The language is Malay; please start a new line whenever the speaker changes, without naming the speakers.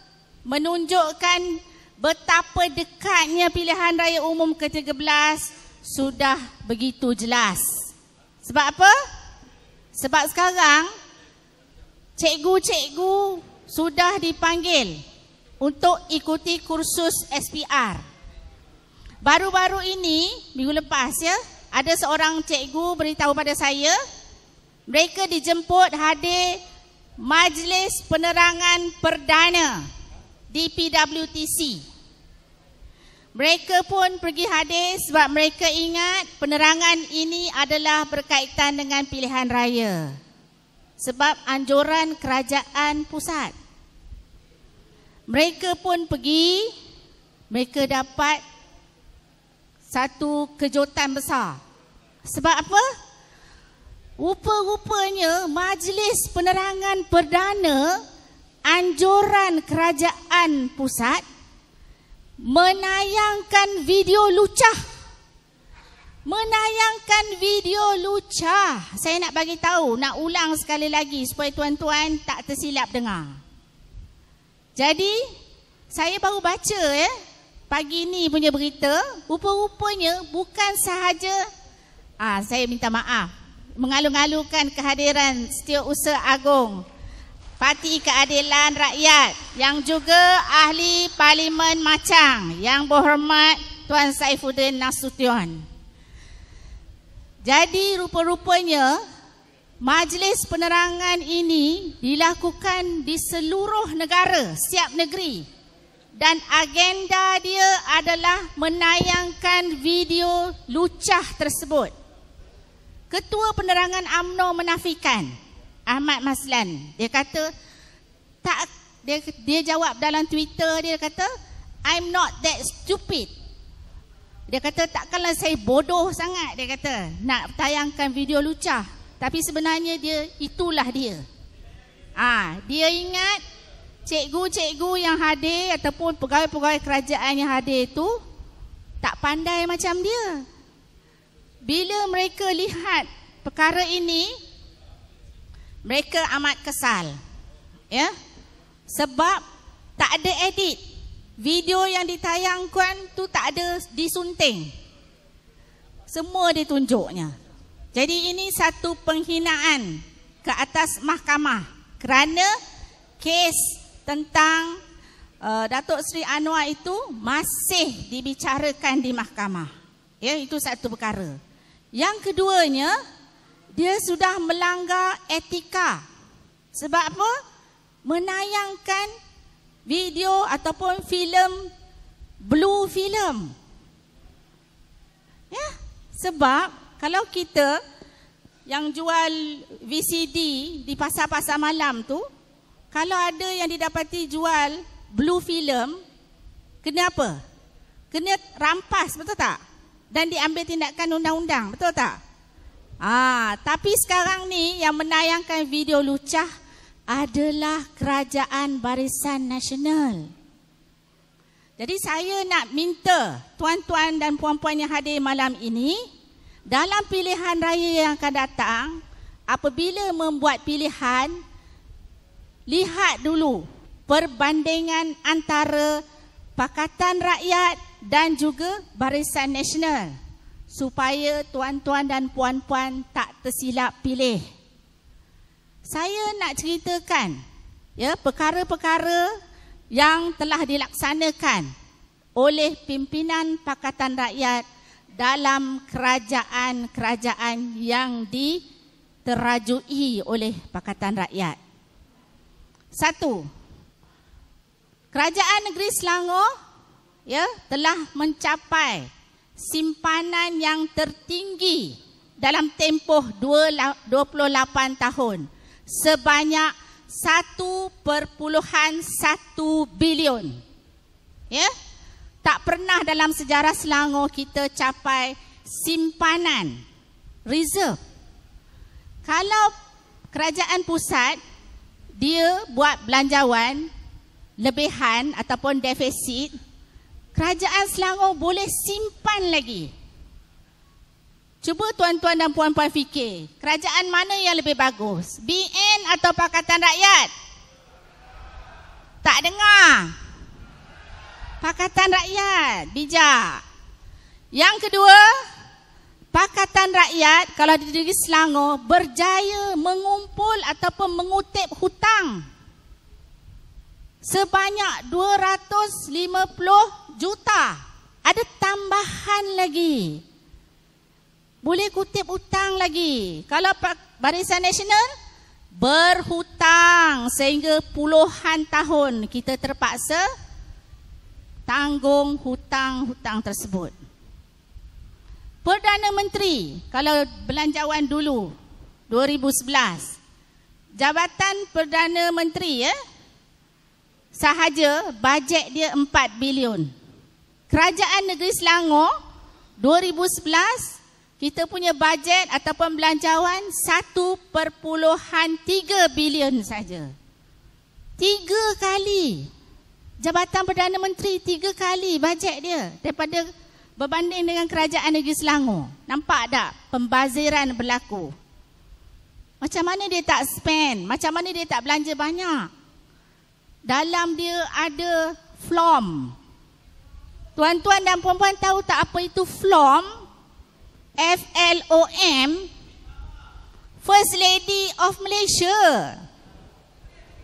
menunjukkan betapa dekatnya pilihan raya umum ke-13 sudah begitu jelas. Sebab apa? Sebab sekarang cikgu-cikgu sudah dipanggil untuk ikuti kursus SPR. Baru-baru ini, minggu lepas ya, ada seorang cikgu beritahu pada saya, mereka dijemput hadir Majlis Penerangan Perdana di PWTC. Mereka pun pergi hadir sebab mereka ingat penerangan ini adalah berkaitan dengan pilihan raya. Sebab anjuran kerajaan pusat. Mereka pun pergi, mereka dapat satu kejutan besar. Sebab apa? Rupa-rupanya Majlis Penerangan Perdana anjuran kerajaan pusat menayangkan video lucah. Menayangkan video lucah. Saya nak bagi tahu, nak ulang sekali lagi supaya tuan-tuan tak tersilap dengar. Jadi, saya baru baca ya, pagi ni punya berita, rupa-rupanya bukan sahaja ah saya minta maaf mengalu-alukan kehadiran Setiausaha Agung Parti Keadilan Rakyat yang juga ahli Parlimen Macang yang berhormat Tuan Saifuddin Nasution. Jadi rupa-rupanya majlis penerangan ini dilakukan di seluruh negara, setiap negeri. Dan agenda dia adalah menayangkan video lucah tersebut. Ketua Penerangan AMNO menafikan Ahmad Maslan. Dia kata tak dia dia jawab dalam Twitter dia kata I'm not that stupid. Dia kata takkanlah saya bodoh sangat dia kata nak tayangkan video lucah. Tapi sebenarnya dia itulah dia. Ah, dia ingat cikgu-cikgu yang hadir ataupun pegawai-pegawai kerajaan yang hadir itu tak pandai macam dia. Bila mereka lihat perkara ini, mereka amat kesal. Ya. Sebab tak ada edit. Video yang ditayangkan tu tak ada disunting. Semua ditunjuknya. Jadi ini satu penghinaan ke atas mahkamah kerana kes tentang uh, Datuk Seri Anwar itu masih dibicarakan di mahkamah. Ya, itu satu perkara. Yang keduanya, dia sudah melanggar etika. Sebab apa? Menayangkan video ataupun filem blue film. Ya, sebab kalau kita yang jual VCD di pasar-pasar malam tu, kalau ada yang didapati jual blue film, kena apa? Kena rampas, betul tak? dan diambil tindakan undang-undang. Betul tak? Ah, tapi sekarang ni yang menayangkan video lucah adalah Kerajaan Barisan Nasional. Jadi saya nak minta tuan-tuan dan puan-puan yang hadir malam ini dalam pilihan raya yang akan datang apabila membuat pilihan lihat dulu perbandingan antara Pakatan Rakyat dan juga Barisan Nasional supaya tuan-tuan dan puan-puan tak tersilap pilih. Saya nak ceritakan ya perkara-perkara yang telah dilaksanakan oleh pimpinan Pakatan Rakyat dalam kerajaan-kerajaan yang diterajui oleh Pakatan Rakyat. Satu, Kerajaan Negeri Selangor ya telah mencapai simpanan yang tertinggi dalam tempoh 28 tahun sebanyak 1.1 bilion. Ya. Tak pernah dalam sejarah Selangor kita capai simpanan reserve. Kalau kerajaan pusat dia buat belanjawan lebihan ataupun defisit, kerajaan Selangor boleh simpan lagi. Cuba tuan-tuan dan puan-puan fikir, kerajaan mana yang lebih bagus? BN atau Pakatan Rakyat? Tak dengar. Pakatan Rakyat, bijak. Yang kedua, Pakatan Rakyat kalau di negeri Selangor berjaya mengumpul ataupun mengutip hutang sebanyak 250 juta. Ada tambahan lagi. Boleh kutip hutang lagi. Kalau Barisan Nasional berhutang sehingga puluhan tahun kita terpaksa tanggung hutang-hutang tersebut. Perdana Menteri, kalau belanjawan dulu 2011, Jabatan Perdana Menteri ya, sahaja bajet dia 4 bilion. Kerajaan Negeri Selangor 2011 kita punya bajet ataupun belanjawan 1.3 bilion saja. Tiga kali. Jabatan Perdana Menteri tiga kali bajet dia daripada berbanding dengan kerajaan negeri Selangor. Nampak tak pembaziran berlaku? Macam mana dia tak spend? Macam mana dia tak belanja banyak? dalam dia ada flom. Tuan-tuan dan puan-puan tahu tak apa itu flom? F-L-O-M. First Lady of Malaysia.